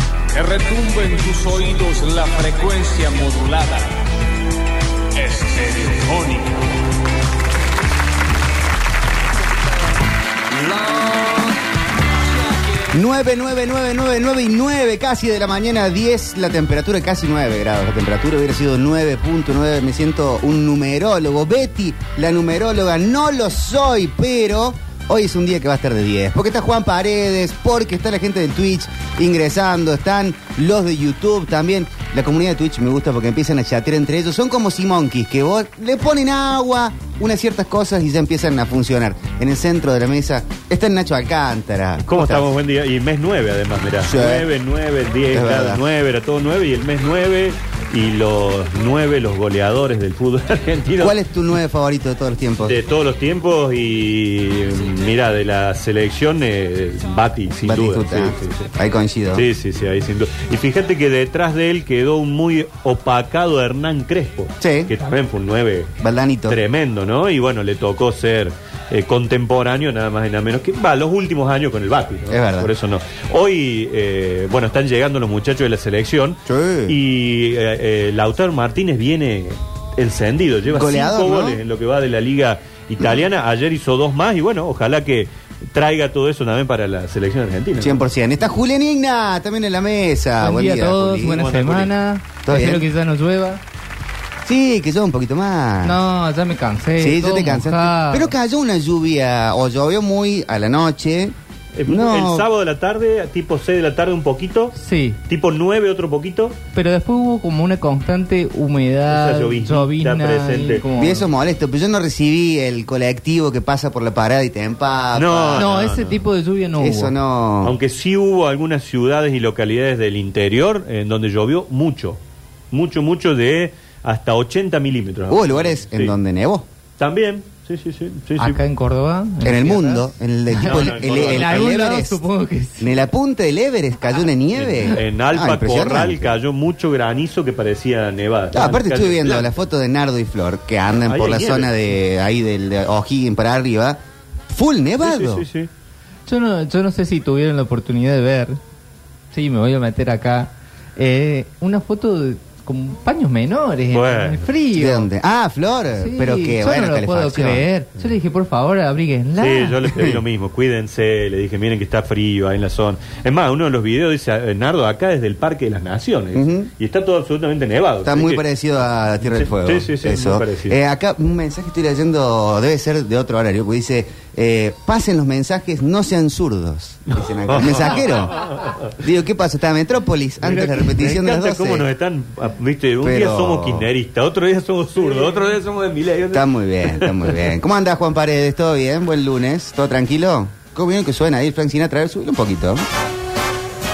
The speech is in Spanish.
sus oídos la frecuencia modulada. Estereofónica. La... 9, 9, 9, 9, 9 y 9, casi de la mañana, 10, la temperatura casi 9 grados. La temperatura hubiera sido 9.9, me siento un numerólogo. Betty, la numeróloga, no lo soy, pero hoy es un día que va a estar de 10. Porque está Juan Paredes, porque está la gente de Twitch ingresando, están los de YouTube también. La comunidad de Twitch me gusta porque empiezan a chatear entre ellos. Son como Simonkis, que vos le ponen agua, unas ciertas cosas y ya empiezan a funcionar. En el centro de la mesa está Nacho Alcántara. ¿Cómo estamos? Buen día. Y el mes 9 además, mirá. Sí. 9, 9, 10, Es cada verdad. 9, era todo 9 y el mes 9 y los 9, los goleadores del fútbol argentino. ¿Cuál es tu nueve favorito de todos los tiempos? De todos los tiempos y mira, de la selección, eh, Bati, sin Batistuta. duda. Sí, sí, sí. Ahí coincido. Sí, sí, sí, ahí sin duda. Y fíjate que detrás de él quedó un muy opacado Hernán Crespo, Sí. que también fue un 9 Baldanito. Tremendo, ¿no? Y bueno, le tocó ser eh, contemporáneo, nada más y nada menos que va, los últimos años con el Bati. ¿no? Es verdad. Por eso no. Hoy, eh, bueno, están llegando los muchachos de la selección. Sí. Y eh, eh, Lautaro Martínez viene encendido, lleva Goleador, cinco ¿no? goles en lo que va de la liga italiana. Ayer hizo dos más y bueno, ojalá que traiga todo eso también para la selección argentina. ¿no? 100%. Está Julián Igna también en la mesa. Buen día a todos, Ah, Juli. buena Buen día, semana. ¿Todo bien? Espero que ya no llueva. Sí, que yo un poquito más. No, ya me cansé. Sí, yo todo te cansaste. mojado. Pero cayó una lluvia o llovió muy a la noche. Eh, El sábado de la tarde, tipo 6 de la tarde un poquito, Sí, tipo 9 otro poquito. pero después hubo como una constante humedad, Esa llovizna llovizna. presente. y como- Y eso es molesto, pero yo no recibí el colectivo que pasa por la parada y te empapa. No, no, no, ese no. tipo de lluvia no eso hubo. no. Aunque sí hubo algunas ciudades y localidades del interior en donde llovió mucho. Mucho, mucho de hasta 80 milímetros. Hubo lugares en Sí. donde nevó. También, sí, sí, sí. sí, sí. Acá en Córdoba. En el tierra. mundo, en el equipo, No, no, el- en el- Córdoba. el- En el algún lado Everest. supongo que sí. En la punta del Everest cayó una nieve. En, en Ah, Alpa impresionante. Corral cayó mucho granizo que parecía nevada. Ah, aparte estuve viendo la la foto de Nardo y Flor que andan Ahí por hay la nieve. zona de ahí del de O'Higgins para arriba. Full nevado. Sí, sí, sí. Yo no, yo no sé si tuvieron la oportunidad de ver. Sí, me voy a meter acá. eh, una foto de- con paños menores en- Bueno. en el frío. ¿De dónde? Ah, Flor, Sí, pero que yo bueno, no lo puedo calefacción. creer. Yo le dije, por favor, abríguenla. Sí, yo les pedí lo mismo, cuídense, le dije, miren que está frío ahí en la zona. Es más, uno de los videos dice, eh, Nardo, acá desde el Parque de las Naciones, Ujú. y está todo absolutamente nevado. Está Así muy que- parecido a Tierra del Sí, Fuego. sí, sí, sí, eso. muy parecido. Eh, acá un mensaje estoy leyendo, debe ser de otro horario, que dice, eh, pasen los mensajes, no sean zurdos. Dicen acá. Mensajero. Digo, ¿qué pasó? Estaba Metrópolis antes de la repetición Me de las encanta 12. cómo nos están, ah, viste, un día Pero- somos kirchneristas, otro día somos zurdos, otro día somos de Milei. otro- Está muy bien, está muy bien. ¿Cómo andás, Juan Paredes? ¿Todo bien? ¿Buen lunes? ¿Todo tranquilo? ¿Cómo bien que suena ahí el Frank Sinatra? A ver, subilo un poquito.